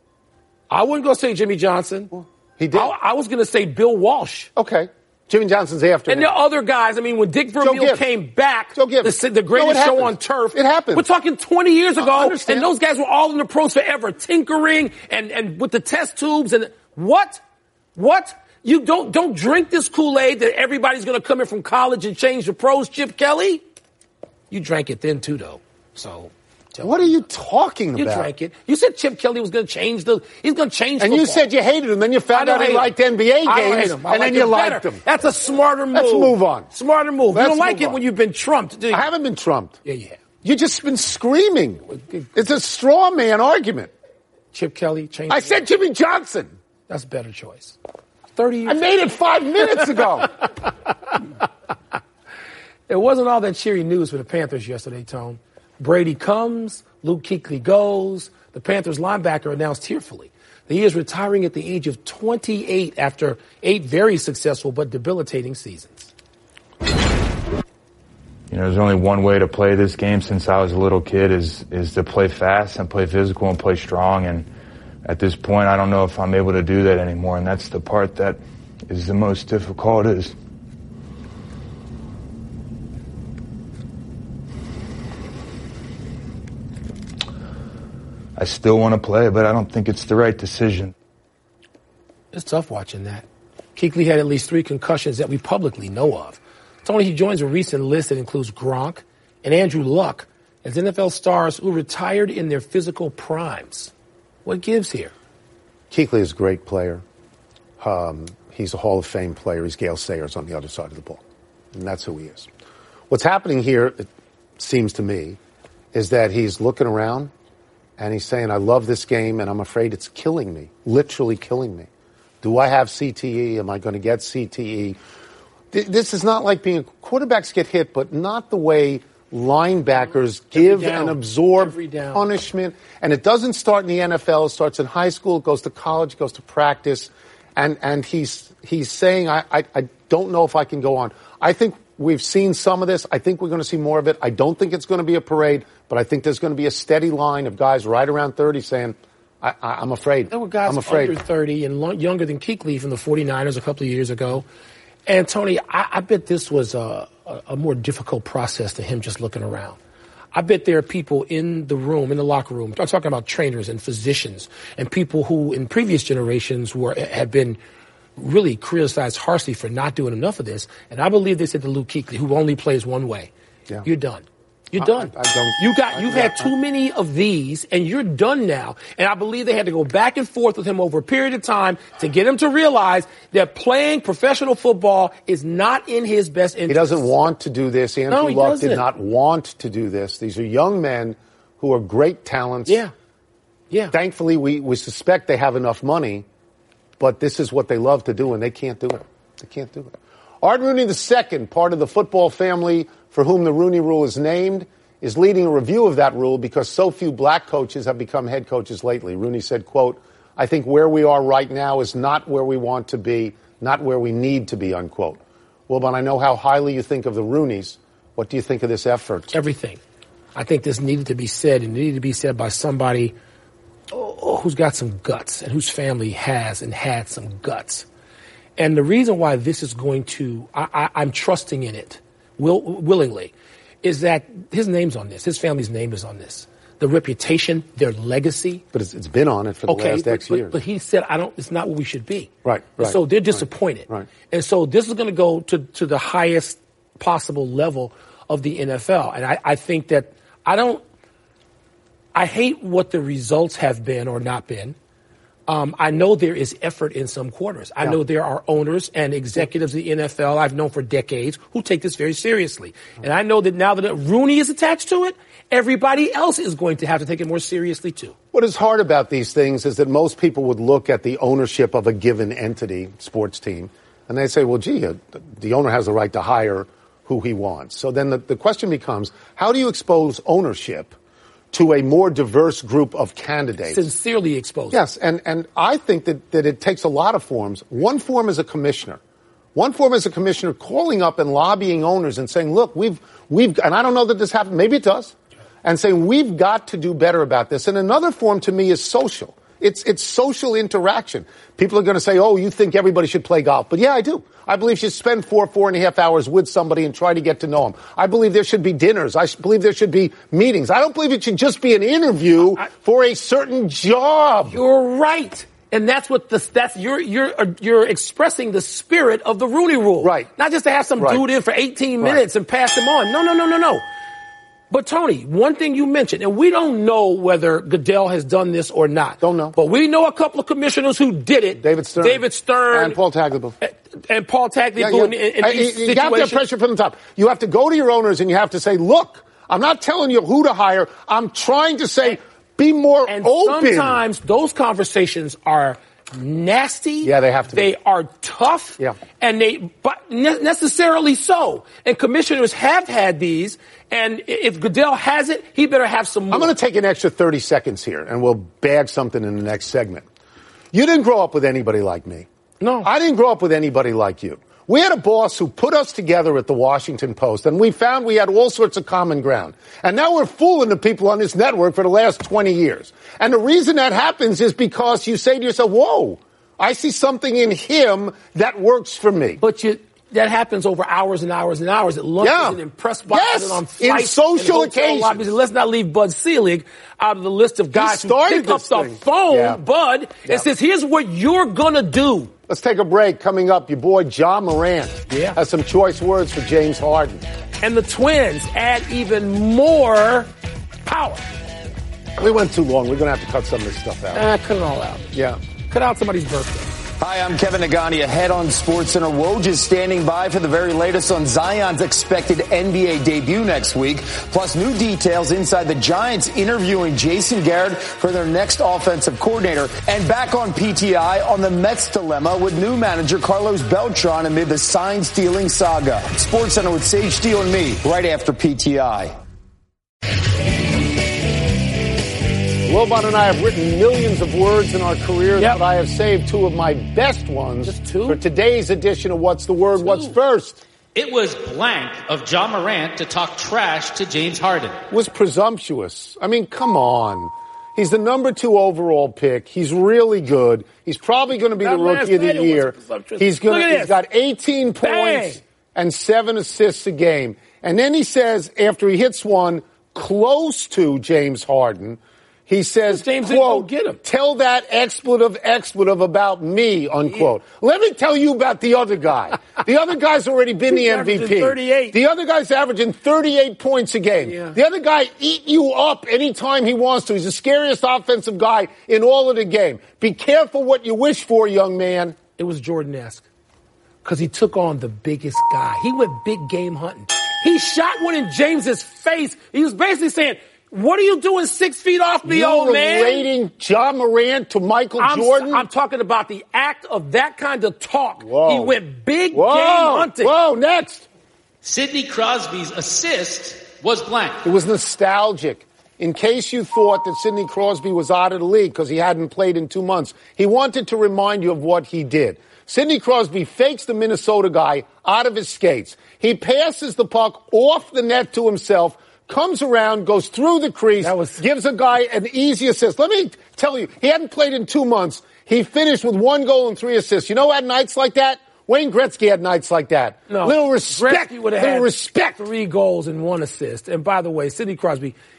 I wasn't going to say Jimmy Johnson. He did. I, I was going to say Bill Walsh. okay. Jimmy Johnson's after And him. there are other guys. I mean, when Dick Vermeil Gibbs. came back, Joe Gibbs. the, the No, greatest it show happens. on turf. It happens. We're talking 20 years ago, understand. and those guys were all in the pros forever, tinkering and, and with the test tubes and what? What? You don't don't drink this Kool-Aid that everybody's going to come in from college and change the pros, Chip Kelly. You drank it then too, though. So Tell What are you talking about? You drank it. You said Chip Kelly was going to change the. He's going to change. And you said you hated him, then you found out he liked NBA games, and then you liked him. That's a smarter move. Let's move on. Smarter move. Let's you don't like move it on. when you've been trumped, do you? I haven't been trumped. Yeah, you have. You just been screaming. It's a straw man argument. Chip Kelly changed. I said Jimmy Johnson. that's a better choice. Thirty. I Years. made it five minutes ago. It wasn't all that cheery news for the Panthers yesterday, Tone. Brady comes, Luke Kuechly goes. The Panthers linebacker announced tearfully that he is retiring at the age of 28 after eight very successful but debilitating seasons. You know, there's only one way to play this game since I was a little kid is is to play fast and play physical and play strong. And at this point, I don't know if I'm able to do that anymore. And that's the part that is the most difficult. Is I still want to play, but I don't think it's the right decision. It's tough watching that. Keekly had at least three concussions that we publicly know of. Tony, he joins a recent list that includes Gronk and Andrew Luck as NFL stars who retired in their physical primes. What gives here? Keekly is a great player. Um, he's a Hall of Fame player. He's Gail Sayers on the other side of the ball. And that's who he is. What's happening here, it seems to me, is that he's looking around and he's saying, I love this game and I'm afraid it's killing me, literally killing me. Do I have CTE? Am I going to get CTE? Th- This is not like being quarterbacks get hit, but not the way linebackers give down. and absorb Every down. punishment punishment. And it doesn't start in the NFL. It starts in high school. It goes to college. It goes to practice. And, and he's, he's saying, I, I, I don't know if I can go on. I think we've seen some of this. I think we're going to see more of it. I don't think it's going to be a parade, but I think there's going to be a steady line of guys right around 30 saying, I, I, I'm afraid. There were guys I'm afraid. under 30 and lo- younger than Keekly from the 49ers a couple of years ago. And Tony, I, I bet this was a, a, a more difficult process than him just looking around. I bet there are people in the room, in the locker room. I'm talking about trainers and physicians and people who in previous generations were, have been really criticized harshly for not doing enough of this. And I believe they said to Luke Keekley, who only plays one way, Yeah. you're done. You're done. I- I don't- you got. I- You've yeah, had I- too many of these, and you're done now. And I believe they had to go back and forth with him over a period of time to get him to realize that playing professional football is not in his best interest. He doesn't want to do this. Andrew he Luck doesn't. did not want to do this. These are young men who are great talents. Yeah. Yeah. thankfully, we, we suspect they have enough money, but this is what they love to do, and they can't do it. They can't do it. Art Rooney II, part of the football family for whom the Rooney Rule is named, is leading a review of that rule because so few black coaches have become head coaches lately. Rooney said, quote, I think where we are right now is not where we want to be, not where we need to be, unquote. Wilbon, I know how highly you think of the Rooneys. What do you think of this effort? everything. I think this needed to be said, and it needed to be said by somebody oh, who's got some guts and whose family has and had some guts. And the reason why this is going to, I, I, I'm trusting in it will, willingly, is that his name's on this. His family's name is on this. The reputation, their legacy. But it's, it's been on it for the Okay, last but, X but- years. but he said, "I don't. It's not what we should be." Right, And right, so they're right, disappointed. right. And so this is going to go to to the highest possible level of the NFL, and I, I think that I don't. I hate what the results have been or not been. Um, I know there is effort in some quarters. I Yeah. know there are owners and executives of the NFL I've known for decades who take this very seriously. And I know that now that Rooney is attached to it, everybody else is going to have to take it more seriously too. What is hard about these things is that most people would look at the ownership of a given entity, sports team, and they say, well, gee, uh, the owner has the right to hire who he wants. So then the, the question becomes, how do you expose ownership to a more diverse group of candidates? Sincerely exposed. Yes, and, and I think that, that it takes a lot of forms. One form is a commissioner. One form is a commissioner calling up and lobbying owners and saying, look, we've, we've, and I don't know that this happened, maybe it does, and saying, we've got to do better about this. And another form to me is social. It's, it's social interaction. People are going to say, oh, you think everybody should play golf. But yeah, I do. I believe you should spend four, four and a half hours with somebody and try to get to know them. I believe there should be dinners. I sh- believe there should be meetings. I don't believe it should just be an interview for a certain job. You're right. And that's what the that's you're you're uh, you're expressing the spirit of the Rooney Rule, Right. Not just to have some Right. dude in for 18 Right. minutes and pass him on. No, no, no, no, no. But Tony, one thing you mentioned, and we don't know whether Goodell has done this or not. Don't know. But we know a couple of commissioners who did it. David Stern. David Stern. And Paul Tagliabue. And Paul Tagliabue Yeah, in, in, in I- these you got that situations. pressure from the top. You have to go to your owners and you have to say, look, I'm not telling you who to hire. I'm trying to say, be more And open. sometimes those conversations are nasty. Yeah, they have to be. They are tough. Yeah. And they, but ne- necessarily so. And commissioners have had these. And i- if Goodell has it, he better have some more. I'm going to take an extra 30 seconds here and we'll bag something in the next segment. You didn't grow up with anybody like me. No. I didn't grow up with anybody like you. We had a boss who put us together at the Washington Post, and we found we had all sorts of common ground. And now we're fooling the people on this network for the last 20 years. And the reason that happens is because you say to yourself, whoa, I see something in him that works for me. But you, that happens over hours and hours and hours at lunches Yeah. and in press boxes Yes, and on in flights social and hotel occasions. lobbies. And let's not leave Bud Selig out of the list of guys who started pick up this the thing. phone, Yeah. Bud, Yeah. and says, "Here's what you're gonna do." Let's take a break. Coming up, your boy John Morant Yeah. has some choice words for James Harden. And the Twins add even more power. We went too long. We're going to have to cut some of this stuff out. Ah, cut it all out. Yeah. Cut out somebody's birthday. Hi, I'm Kevin Nagani ahead on SportsCenter. Woj is standing by for the very latest on Zion's expected NBA debut next week. Plus new details inside the Giants interviewing Jason Garrett for their next offensive coordinator. And back on PTI on the Mets dilemma with new manager Carlos Beltran amid the sign stealing saga. SportsCenter with Sage Steele and me right after PTI. Wilbon and I have written millions of words in our careers, Yep. but I have saved two of my best ones Just two? for today's edition of What's the Word, What's Two. First. It was blank of John Morant to talk trash to James Harden. Was presumptuous. I mean, come on. He's the number two overall pick. He's really good. He's probably going to be That the last rookie of the night it was year. presumptuous. He's Look going at to, he's this. got 18 Bang. points and seven assists a game. And then he says, after he hits one close to James Harden, he says, Well, James didn't go quote, get him. tell that expletive expletive about me, unquote. Let me tell you about the other guy. the other guy's already been the He's averaging MVP. 38. The other guy's averaging 38 points a game. Yeah. The other guy eat you up anytime he wants to. He's the scariest offensive guy in all of the game. Be careful what you wish for, young man. It was Jordan esque. Because he took on the biggest guy. He went big game hunting. He shot one in James's face. He was basically saying, What are you doing six feet off me, You're old man? relating John Moran to Michael I'm, Jordan. I'm talking about the act of that kind of talk. Whoa. He went big Whoa. game hunting. Whoa, next. Sidney Crosby's assist was blank. It was nostalgic. In case you thought that Sidney Crosby was out of the league because he hadn't played in two months, he wanted to remind you of what he did. Sidney Crosby fakes the Minnesota guy out of his skates. He passes the puck off the net to himself, comes around, goes through the crease, That was- gives a guy an easy assist. Let me tell you, he hadn't played in two months. He finished with one goal and three assists. You know, who had nights like that. Wayne Gretzky had nights like that. No. Little respect. Gretzky would've Little had respect. Three goals and one assist. And by the way, Sidney Crosby,